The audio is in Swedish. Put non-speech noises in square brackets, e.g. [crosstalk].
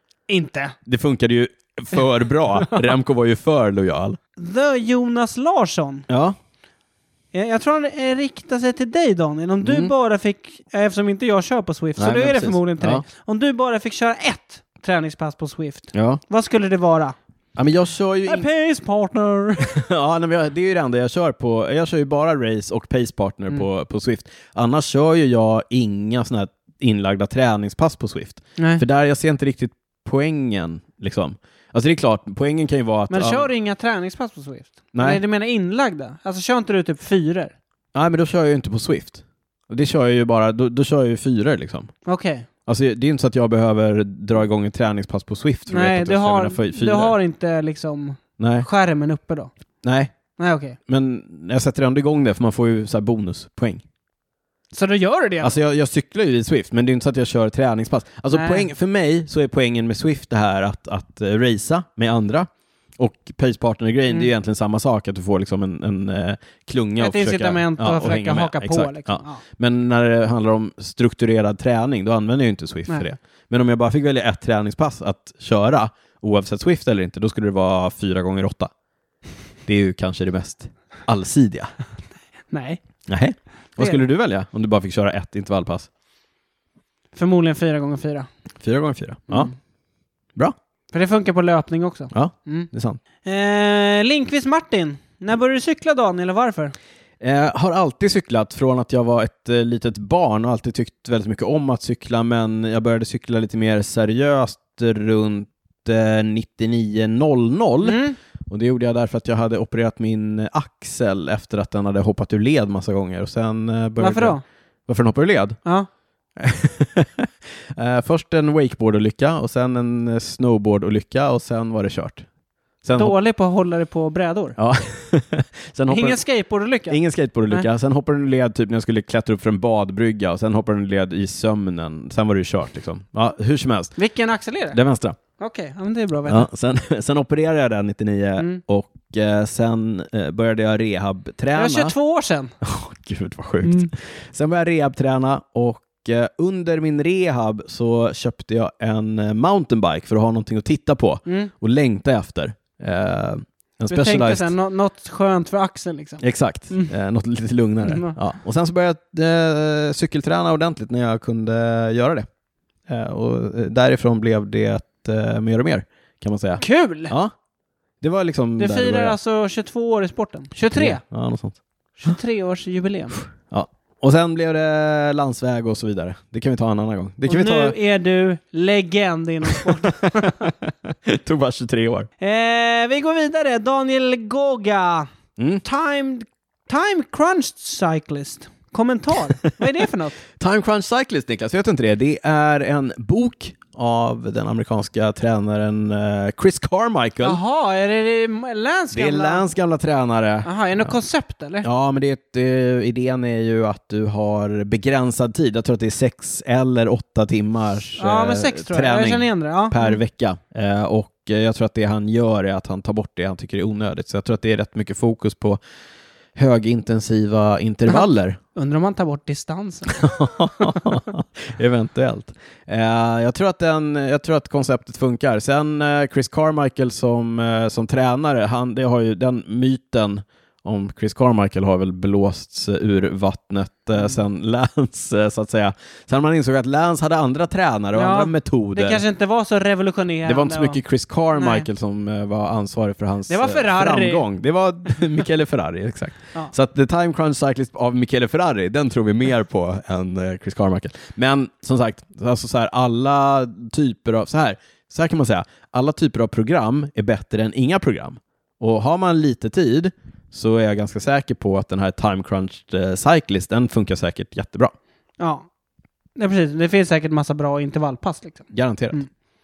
Inte. Det funkade ju [laughs] för bra. Remco var ju för lojal. The Jonas Larsson. Ja, Jag, jag tror han eh, riktar sig till dig Daniel. Om du bara fick, eh, eftersom inte jag kör på Swift, så Mm. Nej, då men är det precis. förmodligen till Ja. dig. Om du bara fick köra ett träningspass på Swift, ja. vad skulle det vara? ja men jag kör ju A in... pace [laughs] partner! ja, nej, men jag, det är ju det enda jag kör på. Jag kör ju bara race och pace partner Mm. på, på Swift. Annars kör ju jag inga sådana här inlagda träningspass på Swift. Nej. För där, jag ser inte riktigt poängen liksom. Alltså det är klart, poängen kan ju vara att... Men ja, kör du inga träningspass på Swift? Nej. Nej, du menar inlagda? Alltså kör inte du typ fyror? Nej, men då kör jag ju inte på Swift. Det kör jag ju bara, då, då kör jag ju fyror liksom. Okej. Alltså det är ju inte så att jag behöver dra igång ett träningspass på typ Swift för Nej, att du veta att har, jag kör mina fy- du fyror. har inte liksom Nej, skärmen uppe då? nej, Nej, okej. men jag sätter ändå igång det för man får ju så här bonuspoäng. Så då gör du det? Alltså jag, jag cyklar ju i Swift, men det är ju inte så att jag kör träningspass. Alltså Nej. poäng, för mig så är poängen med Swift det här att, att eh, racea med andra. Och pace partner-grejen, Mm. det är ju egentligen samma sak, att du får liksom en, en eh, klunga Ett och försöka, incitament ja, att försöka hänga med. haka på Exakt, liksom. ja. Ja. Men när det handlar om strukturerad träning, då använder jag ju inte Swift Nej. för det. Men om jag bara fick välja ett träningspass att köra, oavsett Swift eller inte, då skulle det vara fyra gånger åtta. Det är ju kanske det mest allsidiga. Nej, Nej. Det är Vad skulle du välja om du bara fick köra ett intervallpass? förmodligen fyra gånger fyra. Fyra gånger fyra? Ja, Mm. Bra. För det funkar på löpning också. Ja. Mm. det är sant. Eh, Linkvist Martin, när började du cykla Daniel och varför? Eh, har alltid cyklat från att jag var ett eh, litet barn och alltid tyckt väldigt mycket om att cykla, men jag började cykla lite mer seriöst runt eh, 99.00. Mm. Och det gjorde jag därför att jag hade opererat min axel efter att den hade hoppat ur led massa gånger. Och sen eh, började Varför då? Varför den hoppade ur led? [laughs] Ja. Eh, Först en wakeboardolycka och sen en eh, snowboardolycka och sen var det kört. Sen, hop- Dålig på att hålla dig på brädor. ja. sen hoppade Ingen skateboardolycka? Ingen skateboardolycka. Sen hoppade den ur led typ när jag skulle klättra upp för en badbrygga och sen hoppade den ur led i sömnen. Sen var det ju kört liksom. Ja, hur som helst. Vilken axel är det? Den vänstra. Okej, ja, men det är bra att veta. Ja, sen, sen [laughs] opererade jag den 99 Mm. och eh, sen eh, började jag Jag rehabträna. var 22 år sedan. Mm. Åh, [laughs] Gud vad sjukt. Sen började jag rehabträna och eh, under min rehab så köpte jag en eh, mountainbike för att ha någonting att titta på Mm. och längta efter. Eh, en Du tänkte specialized. sen nå- något skönt för axeln liksom. Exakt, Mm. eh, något lite lugnare. Mm. Ja. Och sen så började jag eh, cykelträna ordentligt när jag kunde göra det. Eh, och eh, därifrån blev det eh, mer och mer, kan man säga. Kul! Ja. Det var liksom... Du där det firar började. alltså 22 år i sporten? 23? Ja, något sånt. 23 års jubileum. Och sen blev det landsväg och så vidare. Det kan vi ta en annan gång. Det kan och vi ta... [laughs] nu är du legend inom [laughs] sport. tog bara 23 år. eh, vi går vidare. Daniel Goga. Mm. Time, time crunched cyclist. Kommentar. Vad är det för [laughs] något? Time Crunch Cyclist, Niklas, vet du inte det? Det är en bok av den amerikanska tränaren eh, Chris Carmichael. Jaha, är det Lans det är Lans gamla tränare. Jaha, är det något koncept eller? Ja, men det är ett, eh, idén är ju att du har begränsad tid. Jag tror att det är sex eller åtta timmars Ja, eh, men sex tror jag. Jag träning känner igen Mm. det. Ja. per vecka. Eh, och eh, jag tror att det han gör är att han tar bort det han tycker är onödigt. Så jag tror att det är rätt mycket fokus på högintensiva intervaller. Undrar om man tar bort [laughs] distansen. Eventuellt. Eh, jag, tror att den, jag tror att konceptet funkar. Sen eh, Chris Carmichael som, eh, som tränare, han, det har ju den myten om Chris Carmichael har väl blåsts eh, ur vattnet Mm. eh, sen Lance, eh, så att säga. Sen man insåg att Lance hade andra tränare och Ja, andra Det metoder. kanske inte var så revolutionerande. Det var inte så och- mycket Chris Carmichael Nej. som eh, var ansvarig för hans Det var eh, Ferrari. framgång. [laughs] Det var Michele Ferrari, exakt. Ja. Så att The Time Crunch Cyclist av Michele Ferrari, den tror vi mer på än eh, Chris Carmichael. Men som sagt, alltså så här, alla typer av, så här, så här kan man säga, alla typer av program är bättre än inga program. Och har man lite tid så är jag ganska säker på att den här Time Crunch eh, Cyclist, den funkar säkert jättebra. Ja. Nej, precis. Det finns säkert massa bra intervallpass liksom. Garanterat. Mm.